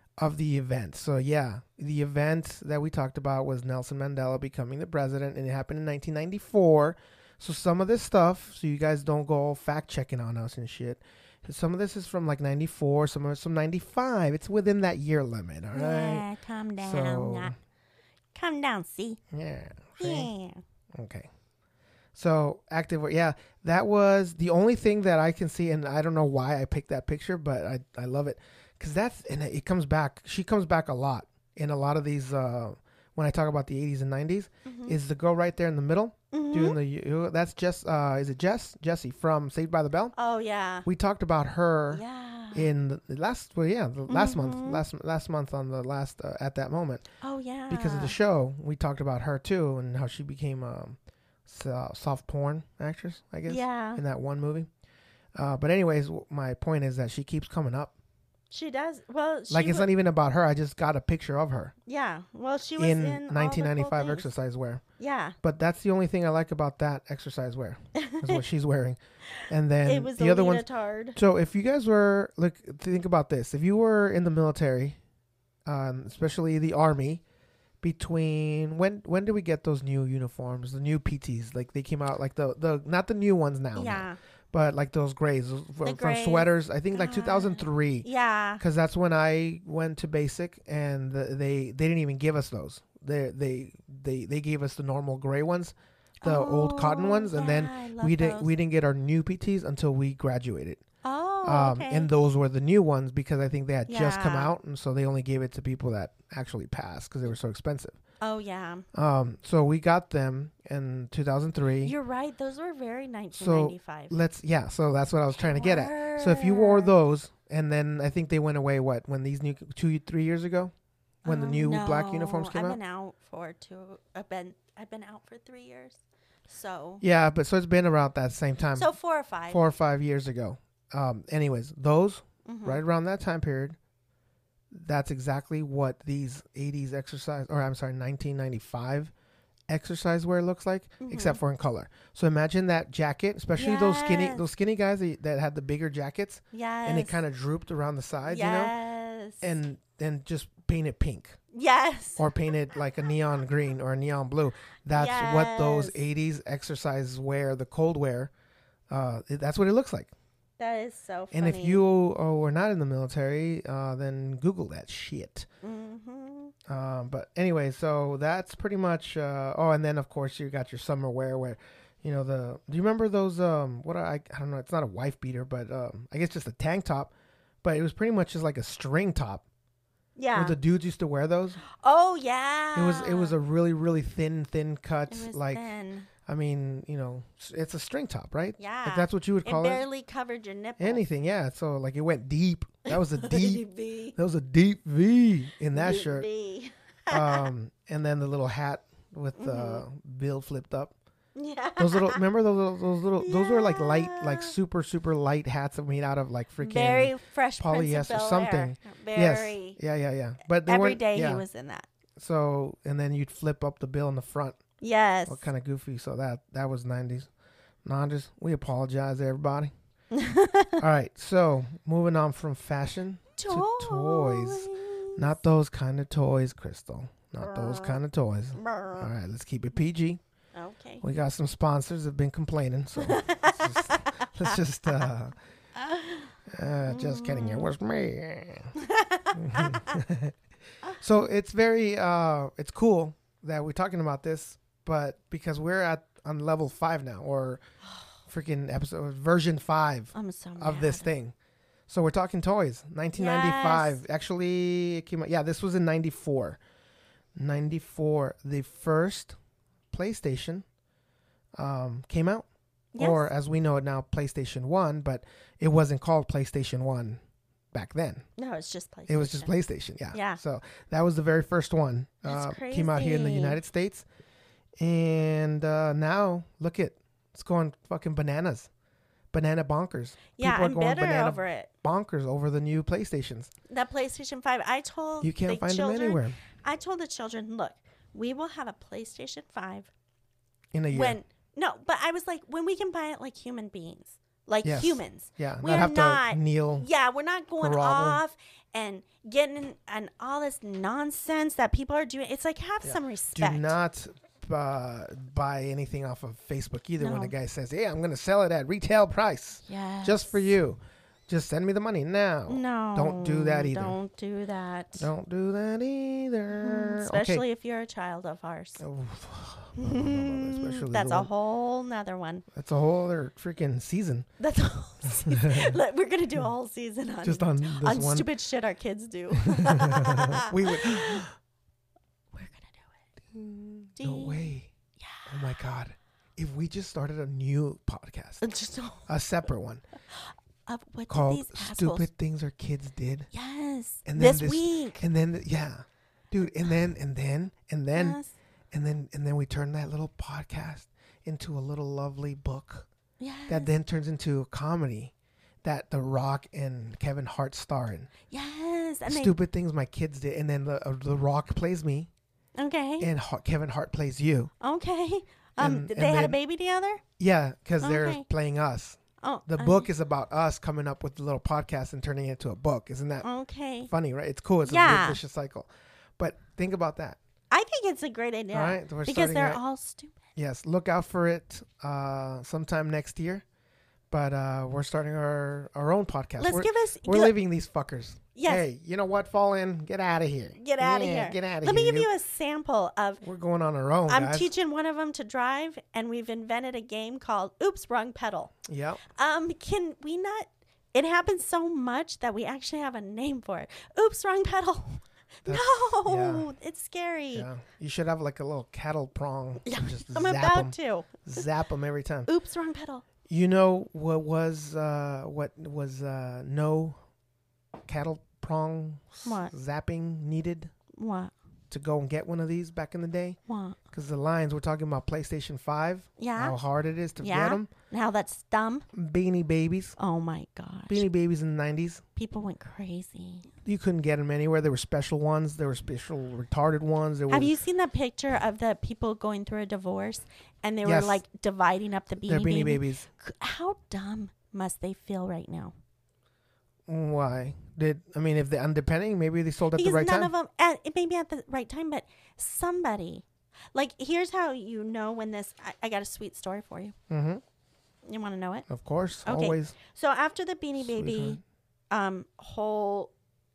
of the event. So, yeah, the event that we talked about was Nelson Mandela becoming the president, and it happened in 1994. So, some of this stuff, so you guys don't go all fact checking on us and shit. Some of this is from like 94, some of it's from 95. It's within that year limit, all right? Yeah, calm down. So- uh, Calm down, see? Yeah. see? Yeah. Okay. So active, yeah, that was the only thing that I can see, and I don't know why I picked that picture, but I I love it because that's and it comes back. She comes back a lot in a lot of these. Uh, when I talk about the '80s and '90s, Mm-hmm. is the girl right there in the middle doing the you? That's Jess. Uh, is it Jess? Jesse from Saved by the Bell. Oh, yeah. We talked about her Yeah. in the last. Well, yeah, the last month, last last month on the last uh, at that moment Oh, yeah. because of the show. We talked about her too and how she became um, so, soft porn actress, I guess, Yeah. in that one movie. Uh, but anyways, w- my point is that she keeps coming up. She does. Well, she Like it's wa- not even about her. I just got a picture of her Yeah. Well, she in, was in, all the cool 1995 things. exercise wear. Yeah. But that's the only thing I like about that exercise wear is what she's wearing. And then it was the a other ones. leotard. So if you guys were look, think about this. If you were in the military, um, especially the army, between when when did we get those new uniforms, the new PTs? Like they came out like the the not the new ones now, no, Yeah. but like those grays those from, from grays. Ah, sweaters. I think like God. 2003, Yeah. because that's when I went to basic, and the, they they didn't even give us those. They they they they gave us the normal gray ones, the old cotton Oh, ones, and then. yeah, I love We didn't those. we didn't get our new PTs until we graduated Oh, um, okay. and those were the new ones because I think they had just come Yeah. out, and so they only gave it to people that actually passed because they were so expensive. oh yeah, Um, so we got them in 2003. you're right. Those were very 1995. Let's yeah, so that's what I was trying to get at. So if you wore Word. those, and then I think they went away what when these new two three years ago, when the Um, new black no, uniforms came I've out. been out for two. I've been I've been out for three years, so Yeah, but so it's been around that same time, so four or five. four or five years ago. Um, anyways, those Mhm. right around that time period that's exactly what these 80s exercise or i'm sorry 1995 exercise wear looks like Mm-hmm. except for in color so imagine that jacket especially those skinny Yes. those skinny guys that, that had the bigger jackets Yes. and they kind of drooped around the sides Yes. you know and then just paint it pink yes. or paint it like a neon green or a neon blue that's what those Yes. 80s exercise wear the cold wear uh, that's what it looks like that is so funny. and if you uh, were not in the military, uh, then Google that shit. Mhm. Um, but anyway, so that's pretty much. Uh, oh, and then of course you got your summer wear, where you know the. Do you remember those? Um, what are, I I don't know. It's not a wife beater, but um, I guess just a tank top. But it was pretty much just like a string top. yeah. Where the dudes used to wear those. oh yeah. It was it was a really really thin thin cut. Ah. It was Like thin. I mean you know s- it's a string top, right? Yeah. Like that's what you would it call it. barely covered your nipple. Anything, yeah. So like it went deep. That was a deep DB. There was a deep V in that shirt. DB. Um, and then the little hat with the Mm-hmm. bill flipped up. Yeah. Those little, remember those little, those little, those were like light, like super, super light hats that were made out of like freaking Very fresh polyester Prince of something. Yes. Very. Yeah, yeah, yeah. But they Every weren't- day yeah. he was in that. So, and then you'd flip up the bill in the front. Yes. What kind of goofy? So that that was nineties. Nineties. We apologize, everybody. All right. So moving on from fashion to toys. Not those kind of toys, Crystal. Not those kind of toys. Uh-huh. All right, let's keep it PG. Okay. We got some sponsors that have been complaining, so let's just, let's just uh, uh, just kidding. It was me. so it's very uh, it's cool that we're talking about this, but because we're at on level five now, or freaking episode version five I'm so mad. of this thing. So we're talking toys. 1995. Yes. Actually, it came out. Yeah, this was in 94. 94, the first PlayStation um, came out. Yes. Or as we know it now, PlayStation 1, but it wasn't called PlayStation 1 back then. No, it's just PlayStation. It was just PlayStation. Yeah. Yeah. So that was the very first one. uh, That's Came out here in the crazy. United States, and uh, now look it, it's going fucking bananas, banana bonkers. Yeah, People are I'm going bitter banana over it. bonkers over the new PlayStations. That PlayStation 5, I told You can't the find Oh, children, them anywhere I told the children, look, we will have a PlayStation 5 in a year. when no, but I was like, when we can buy it like human beings, like Yes. humans. yeah, we not are have not- to kneel. Yeah, we're not going Grovel. off and getting and all this nonsense that people are doing. It's like have some Do respect. not uh, buy anything off of Facebook either. When No. a guy says, "Hey, I'm going to sell it at retail price yes. just for you," just send me the money now. No. don't do that either. Don't do that. Don't do that either. Mm, Especially if you're a child of ours. Okay. Oh, no, no, no, especially That's the a one- whole nother one. That's a whole other freaking season. That's a whole season. Look, We're gonna do a whole season on Just on this on one. stupid uh, shit our kids do. we would. We're gonna do it. No way. Oh my god. If we just started a new podcast, Just a separate one of what did called these assholes? "Stupid Things Our Kids Did," Yes. and then this, week. and then yeah, dude, and then and then and then yes. and then and then we turn that little podcast into a little lovely book Yes. that then turns into a comedy that The Rock and Kevin Hart star in. yes. And stupid things my kids did, and then the, uh, the Rock plays me, they okay. and Har- Kevin Hart plays you. okay. Um and- did and they had a then- baby together? Yeah, because they're Okay. playing us. Oh The I- book is about us coming up with a little podcast and turning it into a book. Isn't that Okay. funny? Right? It's cool. It's a Yeah. weird vicious cycle. But think about that. I think it's a great idea. All right, we're because starting they're right- all stupid. Yes, look out for it uh, sometime next year. But uh, we're starting our, our own podcast. Let's we're, give us- We're look- leaving these fuckers. Yes. Hey, you know what? Fall in. Get out of here. Get out of Yeah, here. Get out of here. Let me give you a sample of We're going on our own. I'm Oh, guys. teaching one of them to drive, and we've invented a game called Oops, Wrong Pedal. Yep. Um, can we not? It happens so much that we actually have a name for it. Oops, wrong pedal. That's- no, it's scary. Yeah, you should have like a little cattle prong. Yeah, just I'm zap about 'em. to. Zap 'em every time. Oops, wrong pedal. You know what was uh what was uh no cattle prong s- What? zapping needed What? to go and get one of these back in the day? What? Because the lines we're talking about PlayStation Five. Yeah. How hard it is to get 'em. Yeah. Now that's dumb. Beanie Babies. Oh my gosh. Beanie Babies in the nineties. People went crazy. You couldn't get them anywhere. There were special ones. There were special retarded ones. There were Have you seen that picture of the people going through a divorce and they Yes. were like dividing up the beanie, they're Beanie Baby- Babies. C- How dumb must they feel right now? Why did I mean if they? I'm depending. Maybe they sold at because the right none time. of them at, it may be at the right time but somebody like here's how you know when this i, I got a sweet story for you mm-hmm. you want to know it Of course, Okay. always. so after the beanie Sweetheart. baby um whole